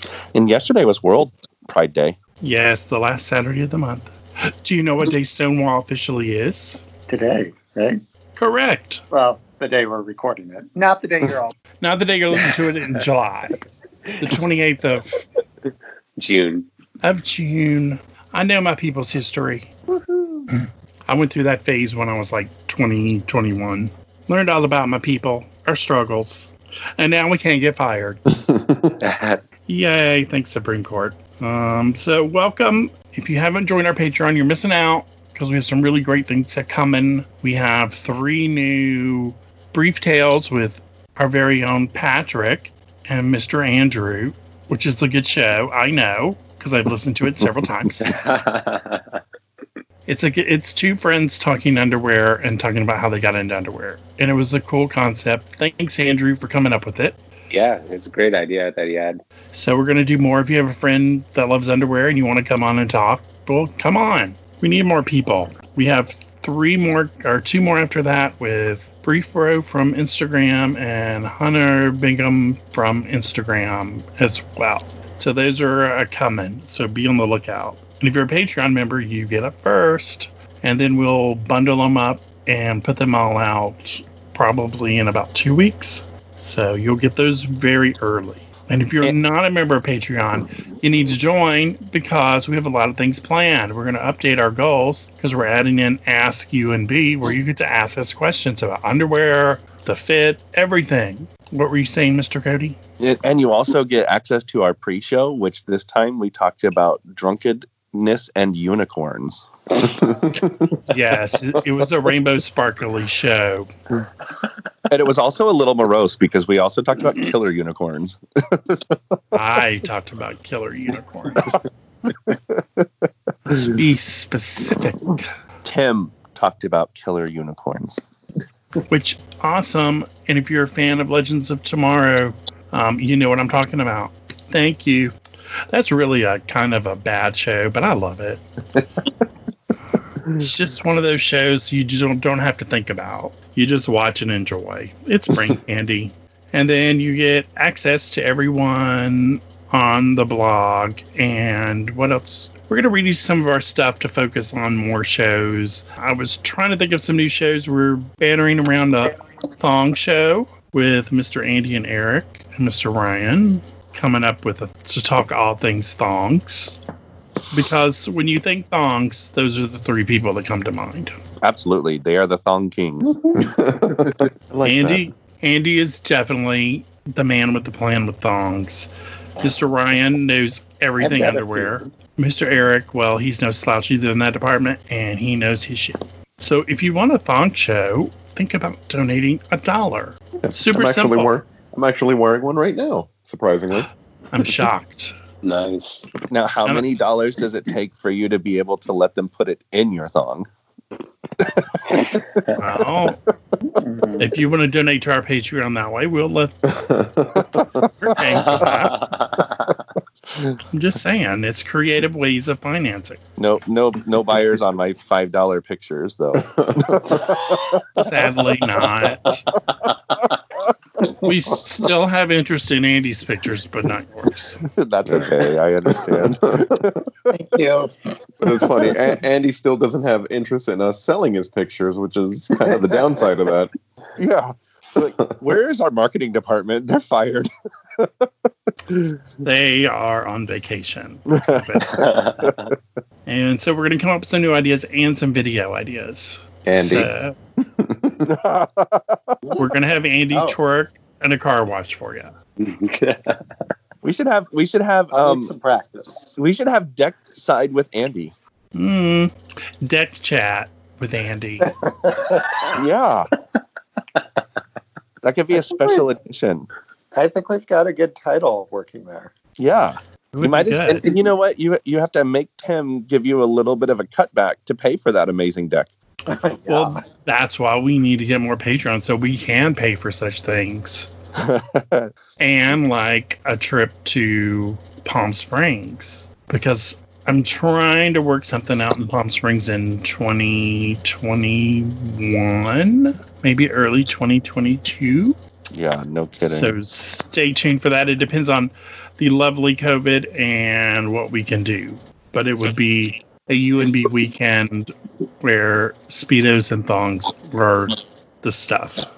And yesterday was World Pride Day. Yes, the last Saturday of the month. Do you know what day Stonewall officially is? Today, right? Correct. Well, the day we're recording it. Not the day you're all. Not the day you're listening to it in July, the 28th of June. of June. I know my people's history. I went through that phase when I was like 20, 21. Learned all about my people, our struggles, and now we can't get fired. Yay! Thanks, Supreme Court. Um, so welcome. If you haven't joined our Patreon, you're missing out because we have some really great things that coming. We have three new brief tales with our very own Patrick and Mr. Andrew, which is a good show. I know because I've listened to it several times. It's a it's two friends talking underwear and talking about how they got into underwear, and it was a cool concept. Thanks, Andrew, for coming up with it. Yeah, it's a great idea that he had. So we're gonna do more. If you have a friend that loves underwear and you want to come on and talk, well, come on. We need more people. We have three more or two more after that with Brief Bro from Instagram and Hunter Bingham from Instagram as well. So those are uh, coming. So be on the lookout. And if you're a Patreon member, you get up first, and then we'll bundle them up and put them all out probably in about two weeks. So you'll get those very early. And if you're not a member of Patreon, you need to join because we have a lot of things planned. We're going to update our goals because we're adding in Ask UNB, where you get to ask us questions about underwear, the fit, everything. What were you saying, Mr. Cody? And you also get access to our pre-show, which this time we talked about drunkenness and unicorns. Yes, it, it was a rainbow sparkly show. And it was also a little morose because we also talked about killer unicorns. I talked about killer unicorns. Let's be specific. Tim talked about killer unicorns. which awesome. And if you're a fan of Legends of Tomorrow, um, you know what I'm talking about. Thank you. That's really a kind of a bad show, but I love it. it's just one of those shows you just don't, don't have to think about. You just watch and enjoy. It's brain candy. And then you get access to everyone on the blog. And what else? We're going to read you some of our stuff to focus on more shows. I was trying to think of some new shows. We're bantering around the Thong Show with Mr. Andy and Eric and Mr. Ryan coming up with a, to talk all things thongs. Because when you think thongs, those are the three people that come to mind. Absolutely, they are the thong kings. Like Andy, Andy is definitely the man with the plan with thongs. Mr. Ryan knows everything I've got a underwear. few. Mr. Eric, well, he's no slouch either in that department, and he knows his shit. So if you want a thong show, think about donating a dollar. that. super I'm actually simple. wear- I'm actually wearing one right now. Surprisingly, I'm shocked. Nice. Now, how many dollars does it take for you to be able to let them put it in your thong? Well, Mhm. if you want to donate to our Patreon that way, we'll let we're paying for that. I'm just saying, it's creative ways of financing. No, no, no buyers on my five dollar pictures though. Sadly, not. We still have interest in Andy's pictures, but not yours. That's okay. I understand. Thank you. but it's funny. A- Andy still doesn't have interest in us selling his pictures, which is kind of the downside of that. Yeah. Like, where is our marketing department? They're fired. They are on vacation. And so we're going to come up with some new ideas and some video ideas. Andy, So we're going to have Andy Oh. twerk and a car wash for you. we should have we should have um need some practice. we should have deck side with Andy. Mm, deck chat with Andy. Yeah. that could be a special edition. I think we've got a good title working there. Yeah. It You might as, and, and you know what? You you have to make Tim give you a little bit of a cutback to pay for that amazing deck. Yeah. Well, that's why we need to get more Patreon so we can pay for such things. and like a trip to Palm Springs because I'm trying to work something out in Palm Springs in 2021, maybe early 2022. yeah, no kidding. So stay tuned for that. It depends on the lovely COVID and what we can do. But it would be a UNB weekend where Speedos and thongs were the stuff.